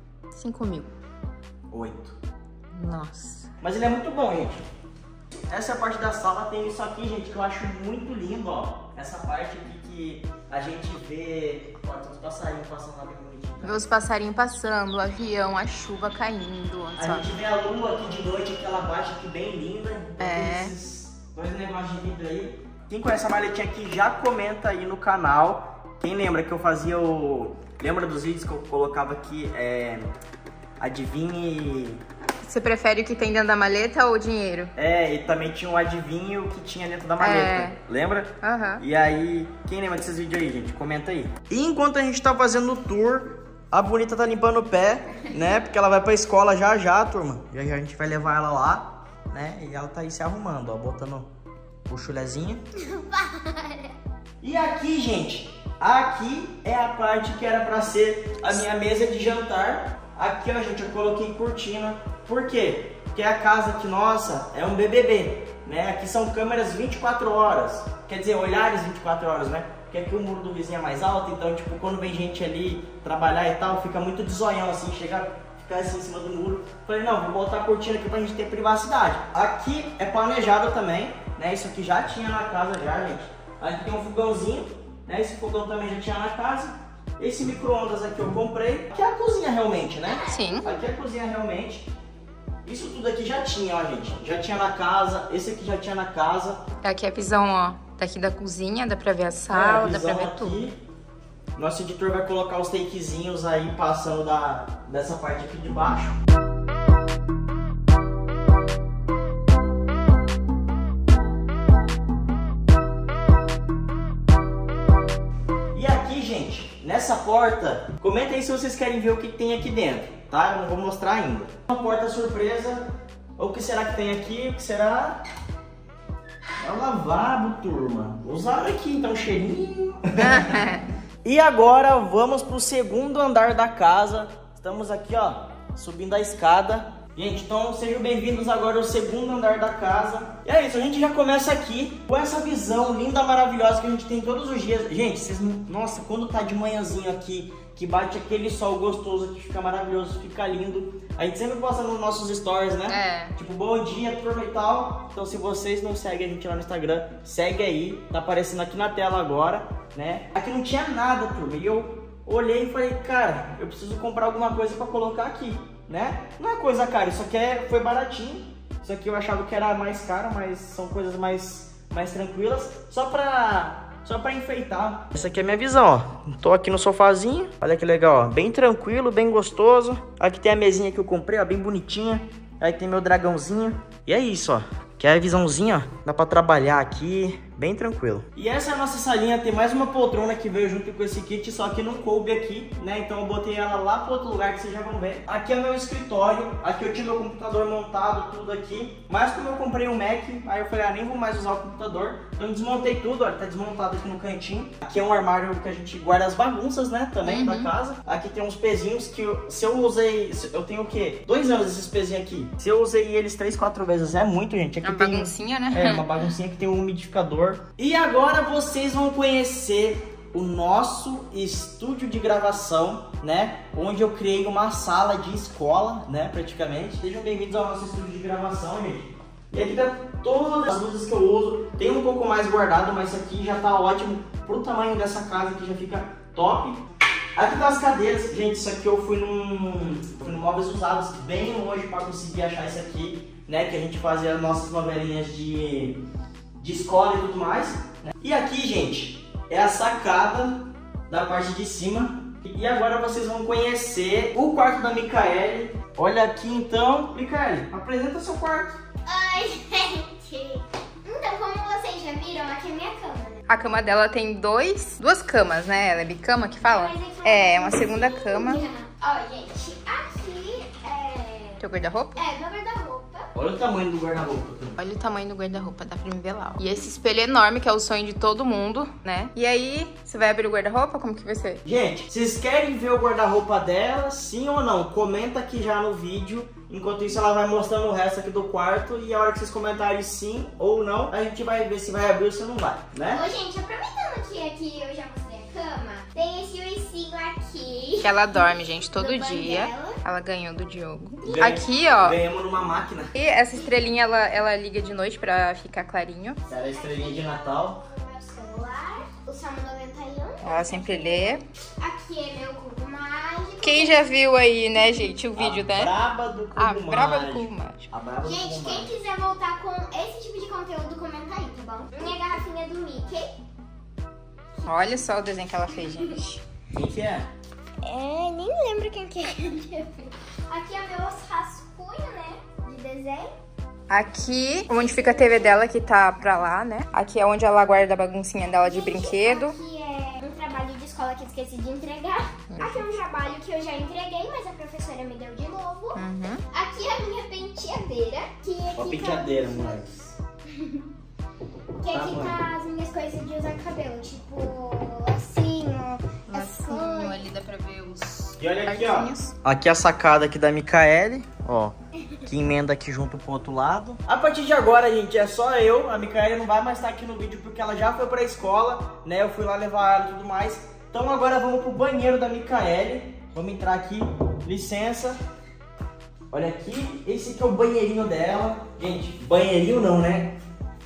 5 mil. 8. Nossa. Mas ele é muito bom, gente. Essa parte da sala tem isso aqui, gente, que eu acho muito lindo, ó. Essa parte aqui que a gente vê. Ó, tem uns passarinhos passando lá bem bonitinho. tá? Ver os passarinhos passando, o avião, a chuva caindo. A Sabe? gente vê a lua aqui de noite, aquela baixa aqui bem linda. Então É. esses dois negócios de vidro aí. Quem conhece a maletinha aqui já comenta aí no canal. Quem lembra que eu fazia o. Lembra dos vídeos que eu colocava aqui? É. Adivinhe. Você prefere o que tem dentro da maleta ou o dinheiro? É, e também tinha um adivinho que tinha dentro da maleta. É. Lembra? Aham. E aí, quem lembra desses vídeos aí, gente? Comenta aí. E enquanto a gente tá fazendo o tour, a bonita tá limpando o pé, né? Porque ela vai pra escola já já, turma. Já já a gente vai levar ela lá, né? E ela tá aí se arrumando, ó, botando o chulezinho. E aqui, gente, aqui é a parte que era pra ser a minha mesa de jantar. Aqui, ó, gente, eu coloquei cortina. Por quê? Porque a casa aqui nossa é um BBB, né? Aqui são câmeras 24 horas. Quer dizer, olhares 24 horas, né? Porque aqui o muro do vizinho é mais alto, então, tipo, quando vem gente ali trabalhar e tal, fica muito de zoião, assim, chega ficar assim em cima do muro. Falei, não, vou botar a cortina aqui pra gente ter privacidade. Aqui é planejado também, né? Isso aqui já tinha na casa já, gente. Aqui tem um fogãozinho, né? Esse fogão também já tinha na casa. Esse micro-ondas aqui eu comprei. Aqui é a cozinha realmente, né? Sim. Aqui é a cozinha realmente. Isso tudo aqui já tinha, ó, gente. Já tinha na casa. Esse aqui já tinha na casa. Aqui é a visão, ó, daqui da cozinha, dá pra ver a sala, É, dá pra ver tudo. aqui. Nosso editor vai colocar os takezinhos aí passando da, dessa parte aqui de baixo. Nessa porta, comenta aí se vocês querem ver o que tem aqui dentro, tá? Eu não vou mostrar ainda. Uma porta surpresa. O que será que tem aqui? O que será? É o lavabo, turma. Usaram aqui, então cheirinho. E agora vamos pro segundo andar da casa. Estamos aqui, ó, subindo a escada. Gente, então sejam bem-vindos agora ao segundo andar da casa. E é isso, a gente já começa aqui com essa visão linda, maravilhosa que a gente tem todos os dias. Gente, vocês, nossa, quando tá de manhãzinho aqui, que bate aquele sol gostoso, que fica maravilhoso, fica lindo. A gente sempre posta nos nossos stories, né? É. Tipo, bom dia, turma e tal. Então, se vocês não seguem a gente lá no Instagram, segue aí. Tá aparecendo aqui na tela agora, né? Aqui não tinha nada, turma. E eu olhei e falei, cara, eu preciso comprar alguma coisa pra colocar aqui, né? Não é coisa cara, isso aqui é, foi baratinho. Isso aqui eu achava que era mais caro, mas são coisas mais, mais tranquilas. Só pra só pra enfeitar. Essa aqui é a minha visão, ó. Tô aqui no sofazinho. Olha que legal, ó. Bem tranquilo, bem gostoso. Aqui tem a mesinha que eu comprei, ó. Bem bonitinha. Aí tem meu dragãozinho. E é isso, ó. Que é a visãozinha, ó. Dá pra trabalhar aqui, bem tranquilo. E essa é a nossa salinha. Tem mais uma poltrona que veio junto com esse kit, só que não coube aqui, né? Então eu botei ela lá pro outro lugar que vocês já vão ver. Aqui é meu escritório. Aqui eu tinha meu computador montado, tudo aqui. Mas como eu comprei um Mac, aí eu falei, ah, nem vou mais usar o computador. Então eu desmontei tudo, ó. Tá desmontado aqui no cantinho. Aqui é um armário que a gente guarda as bagunças, né? Também da casa. Aqui tem uns pezinhos que eu- se eu usei... se- Eu tenho o quê? Dois anos esses pezinhos aqui. Se eu usei eles três, quatro vezes, é muito, gente. Aqui Uma tem... baguncinha, né? É, uma baguncinha que tem um umidificador. E agora vocês vão conhecer o nosso estúdio de gravação, né? Onde eu criei uma sala de escola, né? Praticamente. Sejam bem-vindos ao nosso estúdio de gravação, gente. E aqui tá todas as luzes que eu uso. Tem um pouco mais guardado, mas aqui já tá ótimo pro tamanho dessa casa que já fica top. Aqui tá as cadeiras, gente, isso aqui eu fui num, fui num móveis usados bem longe para conseguir achar isso aqui, né? Que a gente fazia as nossas novelinhas de, de escola e tudo mais. né? E aqui, gente, é a sacada da parte de cima. E agora vocês vão conhecer o quarto da Micaele. Olha aqui então, Micaele, apresenta seu quarto. Oi, gente. Então, como vocês já viram, aqui é a minha cama, né? A cama dela tem dois, duas camas, né? Ela é bicama que fala? É, uma segunda cama. Ó, gente, aqui é... Teu guarda-roupa? É, meu guarda-roupa. Olha o tamanho do guarda-roupa. Olha o tamanho do guarda-roupa, dá pra me ver lá. ó. E esse espelho enorme, que é o sonho de todo mundo, né? E aí, você vai abrir o guarda-roupa? Como que vai ser? Gente, vocês querem ver o guarda-roupa dela, sim ou não? Comenta aqui já no vídeo. Enquanto isso, ela vai mostrando o resto aqui do quarto. E a hora que vocês comentarem sim ou não, a gente vai ver se vai abrir ou se não vai, né? Ô, gente, aproveitando que aqui eu já mostrei a cama, tem esse ursinho aqui. Que ela dorme, gente, todo Do dia. banguela. Ela ganhou do Diogo. Ganha- Aqui, ó. Ganhamos numa máquina. E essa estrelinha, ela, ela liga de noite pra ficar clarinho. Essa era a estrelinha de Natal. Celular, o Salmo 91. Ela sempre lê. Aqui é meu cubo mágico. Quem já viu aí, né, gente, o vídeo, a né? braba do cubo A braba do cubo mágico. A braba do Gente, cubo quem mágico. quiser voltar com esse tipo de conteúdo, comenta aí, tá bom? Minha garrafinha do Mickey. Olha só o desenho que ela fez, gente. Quem que é? É, nem lembro quem que é. Aqui é meu rascunho, né? De desenho. Aqui, onde fica a TV dela, que tá pra lá, né? Aqui é onde ela guarda a baguncinha dela de Gente, brinquedo. Aqui é um trabalho de escola que eu esqueci de entregar. Aqui é um trabalho que eu já entreguei, mas a professora me deu de novo. Uhum. Aqui é a minha penteadeira. Que aqui Ó, penteadeira, tá... moleque. Que aqui Tá, tá as minhas coisas de usar cabelo. Tipo, assim, Essas coisas. ali dá pra ver os E olha aqui, ó. Aqui a sacada aqui da Micaele, ó. Que emenda aqui junto pro outro lado. A partir de agora, gente, é só eu. A Micaele não vai mais estar aqui no vídeo porque ela já foi pra escola, né? Eu fui lá levar ela e tudo mais. Então agora vamos pro banheiro da Micaele. Vamos entrar aqui. Licença. Olha aqui. Esse aqui é o banheirinho dela. Gente, banheirinho não, né?